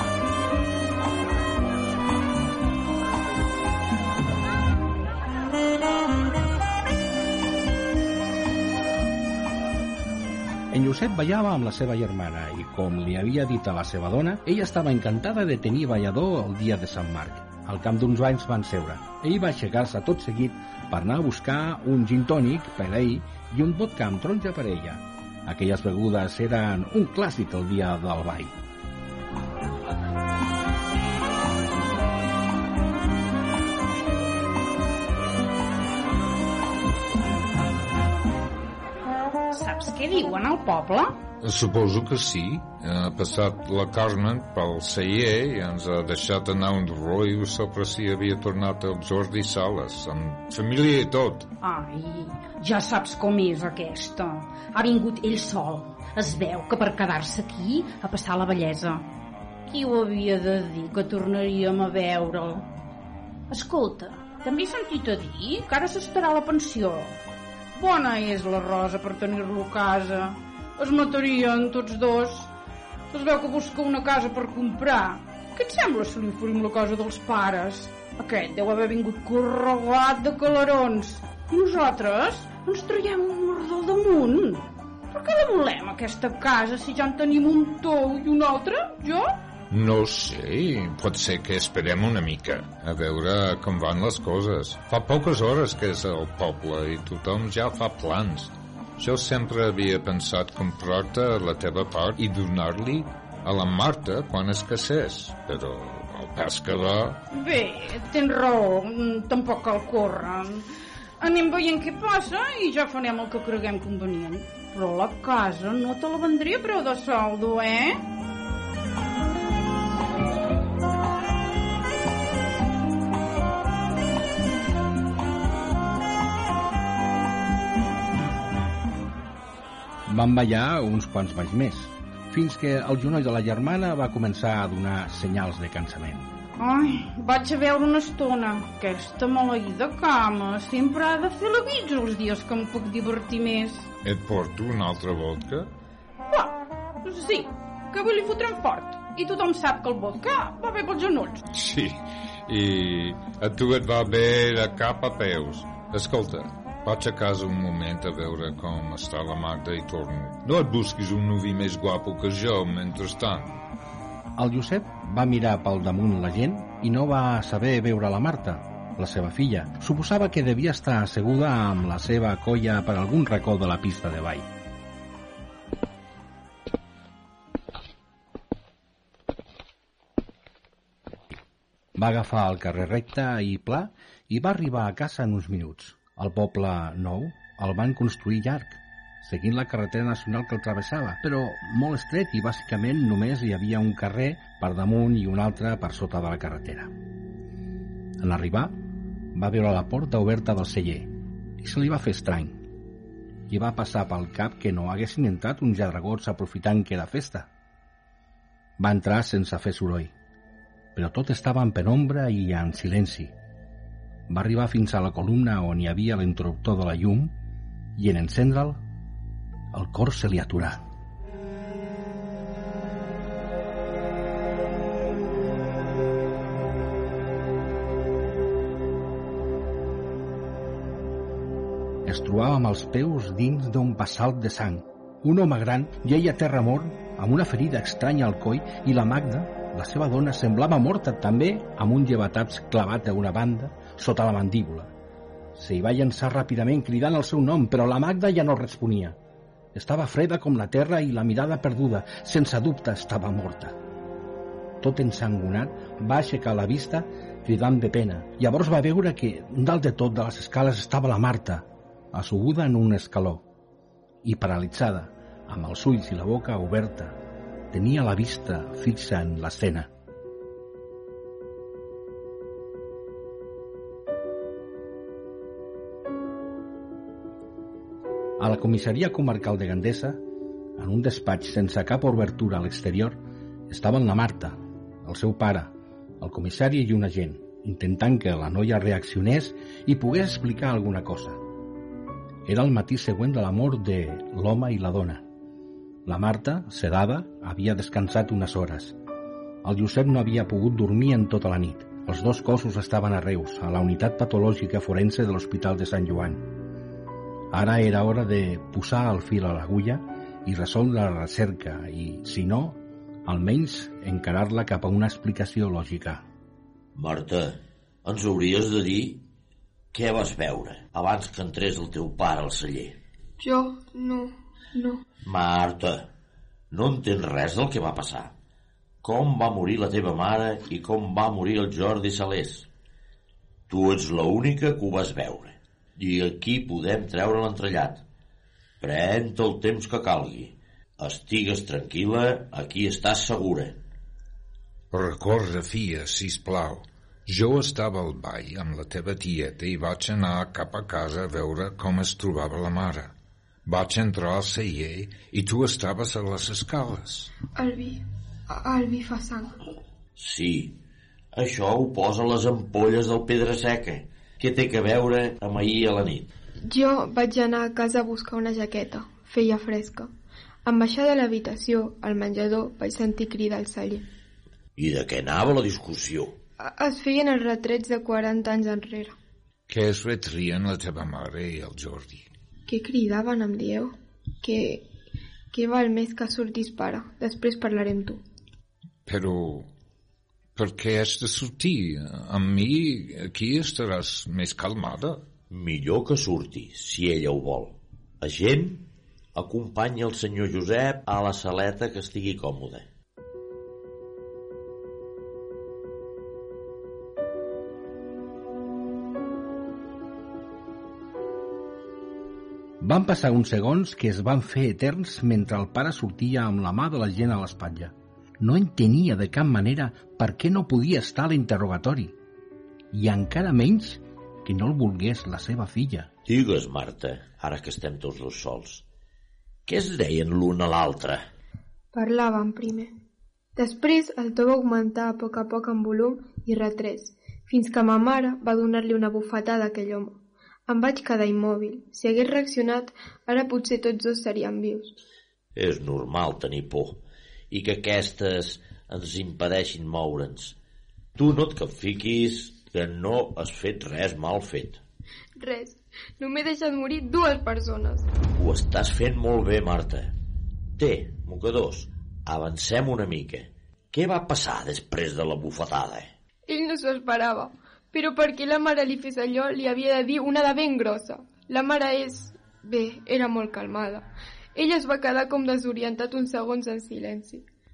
Josep ballava amb la seva germana i, com li havia dit a la seva dona, ella estava encantada de tenir ballador el dia de Sant Marc. Al camp d'uns anys van seure. Ell va aixecar-se tot seguit per anar a buscar un gin tònic per a ell i un vodka amb taronja per a ella. Aquelles begudes eren un clàssic el dia del ball. Saps què diuen al poble? Suposo que sí. Ha passat la Carmen pel celler i ens ha deixat anar un rotllo sobre si havia tornat el Jordi Sales, amb família i tot. Ai, ja saps com és aquesta. Ha vingut ell sol. Es veu que per quedar-se aquí a passar la bellesa. Qui ho havia de dir que tornaríem a veure'l? Escolta, també he sentit a dir que ara s'estarà la pensió. Bona és la Rosa per tenir-lo a casa. Es matarien tots dos. Es veu que busca una casa per comprar. Què et sembla si li oferim la casa dels pares? Aquest deu haver vingut corregat de calarons. I nosaltres ens traiem un merdó al damunt. Per què la volem, aquesta casa, si ja en tenim un tou i un altre, jo? No sé, pot ser que esperem una mica, a veure com van les coses. Fa poques hores que és al poble i tothom ja fa plans. Jo sempre havia pensat comprar-te la teva part i donar-li a la Marta quan es casés, però el pas que va... Bé, tens raó, tampoc cal córrer. Anem veient què passa i ja farem el que creguem convenient. Però la casa no te la vendria a preu de saldo, eh? Van ballar uns quants balls més, fins que el genoll de la germana va començar a donar senyals de cansament. Ai, vaig a veure una estona. Aquesta maleïda cama sempre ha de fer la guitza els dies que em puc divertir més. Et porto una altra vodka? Va, sí, que avui li fotrem fort. I tothom sap que el vodka va bé pels genolls. Sí, i a tu et va bé de cap a peus. Escolta, vaig a casa un moment a veure com està la Magda i torno. No et busquis un nuvi més guapo que jo, mentrestant. El Josep va mirar pel damunt la gent i no va saber veure la Marta, la seva filla. Suposava que devia estar asseguda amb la seva colla per algun racó de la pista de ball. Va agafar el carrer recte i pla i va arribar a casa en uns minuts. El poble nou el van construir llarg, seguint la carretera nacional que el travessava, però molt estret i bàsicament només hi havia un carrer per damunt i un altre per sota de la carretera. En arribar, va veure la porta oberta del celler i se li va fer estrany. I va passar pel cap que no haguessin entrat uns lladregots aprofitant que era festa. Va entrar sense fer soroll, però tot estava en penombra i en silenci. Va arribar fins a la columna on hi havia l'interruptor de la llum i en encendre'l el cor se li aturà. Es trobava amb els peus dins d'un basalt de sang. Un home gran lleia a terra mort amb una ferida estranya al coll i la Magda La seva dona semblava morta també, amb un llevataps clavat a una banda sota la mandíbula. Se hi va llançar ràpidament cridant el seu nom, però la Magda ja no responia. Estava freda com la terra i la mirada perduda. Sense dubte estava morta. Tot ensangonat, va aixecar la vista cridant de pena. Llavors va veure que dalt de tot de les escales estava la Marta, asseguda en un escaló i paralitzada, amb els ulls i la boca oberta. Tenia la vista fixa en l'escena. A la comissaria comarcal de Gandesa, en un despatx sense cap obertura a l'exterior, estaven la Marta, el seu pare, el comissari i un agent, intentant que la noia reaccionés i pogués explicar alguna cosa. Era el matí següent de la mort de l'home i la dona. La Marta, sedada, havia descansat unes hores. El Josep no havia pogut dormir en tota la nit. Els dos cossos estaven a Reus, a la unitat patològica forense de l'Hospital de Sant Joan. Ara era hora de posar el fil a l'agulla i resoldre la recerca i, si no, almenys encarar-la cap a una explicació lògica. Marta, ens hauries de dir què vas veure abans que entrés el teu pare al celler. Jo no, no. Marta, no entens res del que va passar. Com va morir la teva mare i com va morir el Jordi Salés. Tu ets l'única que ho vas veure. I aquí podem treure l'entrellat. Pren el temps que calgui. Estigues tranquil·la, aquí estàs segura. Recorre, fia, sisplau. Jo estava al ball amb la teva tieta i vaig anar cap a casa a veure com es trobava la mare. Vaig entrar al celler i tu estaves a les escales. El vi, el vi fa sang. Sí, això ho posa les ampolles del Pedra Seca. Què té que veure amb ahir a la nit? Jo vaig anar a casa a buscar una jaqueta. Feia fresca. En baixar de l'habitació, al menjador, vaig sentir cridar al celler. I de què anava la discussió? Es feien els retrets de 40 anys enrere. Què es retrien la teva mare i el Jordi? Què cridaven, em dieu? Que, que val més que sortis pare. Després parlarem tu. Però per què has de sortir? Amb mi aquí estaràs més calmada. Millor que surti, si ella ho vol. Agent, acompanya el senyor Josep a la saleta que estigui còmode. Van passar uns segons que es van fer eterns mentre el pare sortia amb la mà de la gent a l'espatlla. No entenia de cap manera per què no podia estar a l'interrogatori. I encara menys que no el volgués la seva filla. Digues, Marta, ara que estem tots dos sols. Què es deien l'un a l'altre? Parlaven primer. Després el to va augmentar a poc a poc en volum i retrés, fins que ma mare va donar-li una bufetada a aquell home. Em vaig quedar immòbil. Si hagués reaccionat, ara potser tots dos serien vius. És normal tenir por i que aquestes ens impedeixin moure'ns. Tu no et capfiquis que no has fet res mal fet. Res. Només he deixat morir dues persones. Ho estàs fent molt bé, Marta. Té, mocadors, avancem una mica. Què va passar després de la bufetada? Ell no s'ho esperava, però perquè la mare li fes allò li havia de dir una de ben grossa. La mare és... bé, era molt calmada. Ell es va quedar com desorientat uns segons en silenci.